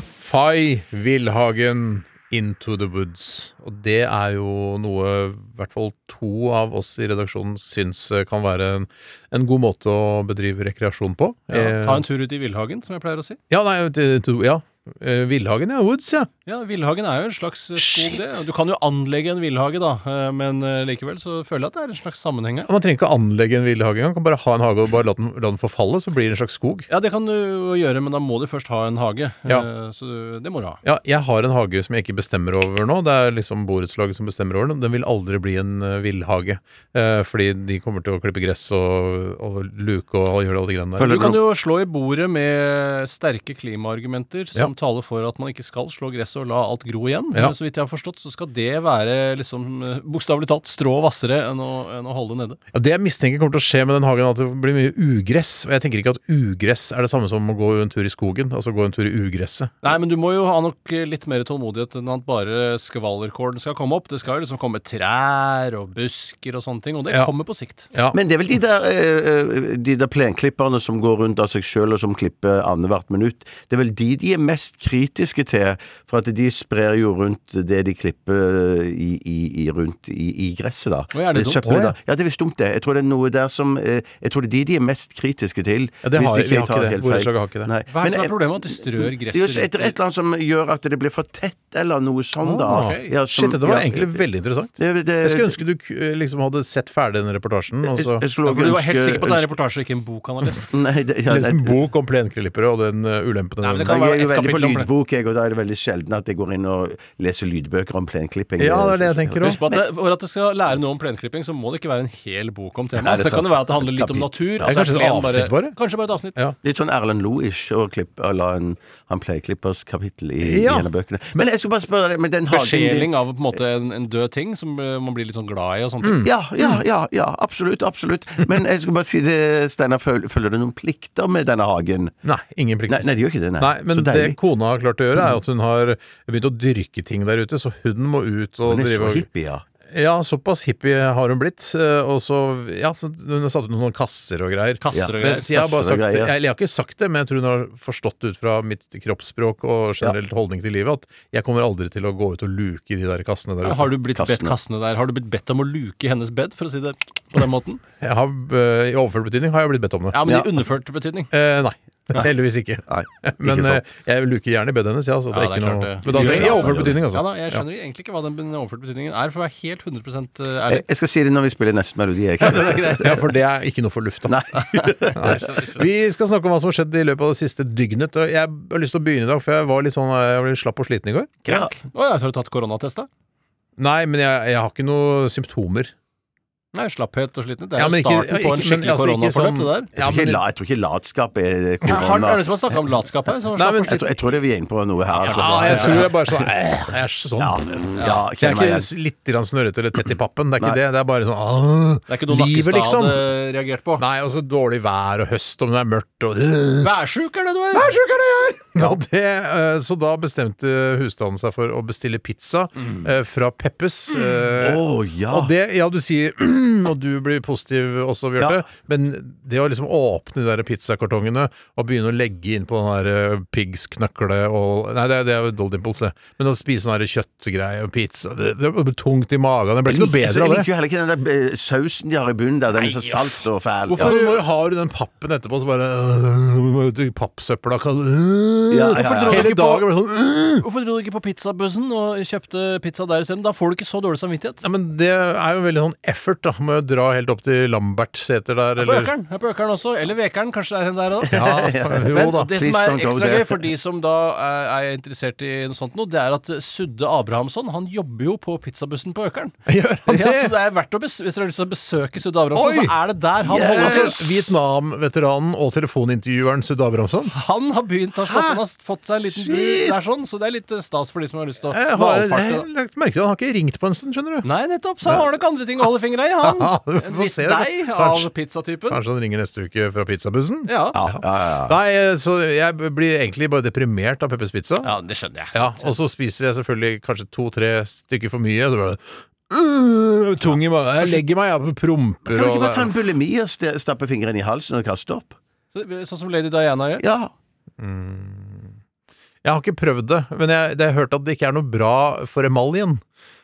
Fay Villhagen, Into the Woods. Og det er jo noe i hvert fall to av oss i redaksjonen syns eh, kan være en, en god måte å bedrive rekreasjon på. Ja, Eh, ta en tur ut i Villhagen, som jeg pleier å si. Ja, nei, t- to, ja. Eh, Villhagen, ja. Woods, ja. Ja, Villhagen er jo en slags eh, skog, det. Du kan jo anlegge en villhage, da, eh, men eh, likevel så føler jeg at det er en slags sammenheng her. Man trenger ikke å anlegge en villhage engang. Kan bare ha en hage og bare la den, la den forfalle, så blir det en slags skog. Ja, det kan du jo gjøre, men da må du først ha en hage. Ja. Eh, Så det må du ha. Ja, jeg har en hage som jeg ikke bestemmer over nå. Det er liksom borettslaget som bestemmer over den. Den vil aldri bli en eh, villhage. Eh, fordi de kommer til å klippe gress og, og luke og gjøre alle de greiene der. Du kan jo slå i bordet med sterke klimaargumenter som taler for at man ikke skal slå gress å la alt gro igjen. Ja. Men Så vidt jeg har forstått, så skal det være liksom eh, bokstavelig talt strå hvassere enn å, enn å holde det nede. Ja, det jeg mistenker kommer til å skje med den hagen, er at det blir mye ugress. Og jeg tenker ikke at ugress er det samme som å gå en tur i skogen. Altså gå en tur i ugresset. Nei, men du må jo ha nok eh, litt mer tålmodighet enn at bare skvallerkålen skal komme opp. Det skal jo liksom komme trær og busker og sånne ting, og det Ja. kommer på sikt. Ja. Men det er vel de der, eh, eh, de der plenklipperne som går rundt av seg sjøl, og som klipper annethvert minutt. Det er vel de de er mest kritiske til, for at de sprer jo rundt det de klipper eh, i, i, i, rundt i, i gresset, da. Å, er det dumt? Søppelet, Å, ja. da. Ja, det er visst dumt, det. Jeg tror det er noe der som eh, Jeg tror det er de de er mest kritiske til. Ja, det har- hvis vi jeg har tar ikke det. helt feil. Borettslaget har ikke det. Nei. Hva er Men, det som er eh, problemet? At de strør det er jo gresset et et eller annet som gjør at det blir for tett, eller noe sånn, da. Ah, ok. Ja, som- Shit, dette var ja. egentlig veldig interessant. Det- Jeg det- skulle ønske du k- liksom hadde sett ferdig den reportasjen. Og så Jeg- jeg skulle Ja, også for du var helt ønske- sikker på at det er en reportasje og ikke en bok han har lest. Nei, det, ja, lest en nei. bok om plenklippere og den uh, ulempen Nei, men det kan den- Jeg være er et jo veldig på kapittel om det. lydbok, jeg, og da er det veldig sjelden at jeg går inn og leser lydbøker om plenklipping. Ja, det er det jeg tenker Husk òg. på at det, For at det skal lære noe om plenklipping, så må det ikke være en hel bok om Nei, temaet. det er Det kan sant. jo være at det handler litt om Kapit- natur. Ja. og så er Kanskje et plen avsnitt bare? Kanskje bare et avsnitt. Ja. Litt sånn Erlend Loe-ish å klippe å la en han pleieklippers kapittel i, Ja. i en av bøkene. Men jeg skulle bare spørre deg, men den hagen din- Besjeling av på en måte en, en død ting som eh, man blir litt sånn glad i og sånne ting. Ja, ja, ja, ja, absolutt, absolutt. Men jeg skulle bare si det, Steinar, føl- følger det noen plikter med denne hagen? Nei, ingen Nei, plikter. nei det gjør ikke det, nei. Nei, men Så deilig. Mm. det kona har klart å gjøre, er at hun har begynt å dyrke ting der ute, så hun må ut og Hun er drive så og hippie, ja. Ja, såpass hippie har hun blitt. eh, Og så, ja, så hun har satt ut noen kasser og greier. Kasser og Men greier. så jeg, har bare Kasser sagt, og jeg, greier. eller jeg har ikke sagt det, men jeg tror hun har forstått ut fra mitt kroppsspråk og generelt holdning til livet at jeg kommer aldri til å gå ut og luke i de der Mm. kassene der. ute. Har du blitt bedt Kassene. kassene der Har du blitt bedt om å luke i hennes bed, for å si det på den måten? Jeg har, eh, I overført betydning har jeg blitt bedt om det. Ja, men Ja. i underført betydning. Eh, nei. Heldigvis ikke. Nei, ikke Men eh, sant. jeg luker gjerne i bedet hennes, ja. Så det Ja, er det ikke er noe klart det. Men da, Gjør I det. overført betydning, altså. Ja da, Jeg skjønner egentlig ikke hva den overførte betydningen er, for å være helt 100 Eh, ærlig. Jeg, jeg skal si det når vi spiller neste melodi. Jeg. Ja, Ja, for det er ikke noe for lufta. Nei. Vi skal snakke om hva som har skjedd i løpet av det siste dygnet. og Jeg har lyst til å begynne i dag, for jeg var litt sånn eh, jeg ble slapp og sliten i går. Å ja, har du tatt koronatest, da? Nei, men jeg, jeg har ikke noen symptomer. Nei, slapphet og slitenhet. Det er Ja, jo men ikke- starten på en ikke- men skikkelig altså ikke koronaforløp, sånn- det der. Ja, jeg, tror men- ikke la, jeg tror ikke latskap er Har, korona. er det som har snakka om latskap her? Så Nei, men- Jeg tror, jeg tror det vi er inne på noe her. altså. Ja, jeg tror jeg bare sånn eh, Jeg er sånn. Ja, ja, Jeg er kjenner meg ikke igjen. s- litt grann snørrete eller tett i pappen. Det er ikke Nei. det. Det er bare sånn ah, det er ikke noe Livet, Nakkestad liksom. hadde reagert på. Nei, og så dårlig vær og høst om det er mørkt og øh. Værsjuk er det du er! Værsjuk er det jeg er! Ja, det, eh, så da bestemte husstanden seg for å bestille pizza eh, fra Peppes. eh, Mm. Å ja. Og det, ja, du sier og du blir positiv også, Bjarte, Ja. men det å liksom åpne de der pizzakartongene og begynne å legge inn på den der eh, piggsknøkle og Nei, det, er- det er jo Doll Dimples, det. Men å spise sånn der kjøttgreie og pizza Det, det ble tungt i magen. Det ble ikke noe bedre av Jeg liker det. jo heller ikke den der eh, sausen de har i bunnen der. Den er så salt og fæl. Hvorfor Ja. Altså, når har du den pappen etterpå, så bare øh, du må ut i Pappsøpla kan øh, Ja, ja, Hvorfor drar Hele ja. du ikke på- dagen ble sånn øh. Hvorfor dro du ikke på pizzabussen og kjøpte pizza der isteden? Da får du ikke så dårlig samvittighet. Ja, men det er jo veldig sånn effort, da. Må jo dra helt opp til Lambertseter der, På eller Økeren her på økeren også. Eller Vekeren. Kanskje det er henne der òg. Ja, jo Men da. det som please er don't go ekstra there. gøy for de som da eh, er interessert i noe sånt noe, det er at Sudde Abrahamsson han jobber jo på pizzabussen på Økeren. Gjør han Ja, så det? det er verdt å bes Hvis dere har lyst til å besøke Sudde Oi! Abrahamsson, så er det der han holder til. Altså, Vietnam-veteranen og telefonintervjueren Sudde Abrahamsson. Han har begynt å slått, han har fått seg en liten by der sånn, så det er litt eh, stas for de som har lyst til å Jeg eh, har, jeg valfarte. har lagt merke til det. Han har ikke ringt på en stund, skjønner du. Nei, nettopp, så han har nok andre ting å holde fingra i, han. Ja, vi En får viss se det. deg av Kanskje- pizzatypen. Kanskje han ringer neste uke fra pizzabussen? Ja. Ja, ja, ja. Nei, så jeg blir egentlig bare deprimert av Peppers Pizza. ja, det skjønner jeg. Ja, og så spiser jeg selvfølgelig kanskje to-tre stykker for mye. og Så bare øh, Tung i magen. Jeg legger meg, jeg promper Kan du ikke bare ta og en bulimi og st- stappe fingeren i halsen og kaste opp? Så, sånn som Lady Diana gjør. Ja. Jeg har ikke prøvd det, men jeg, det- jeg har hørt at det ikke er noe bra for emaljen.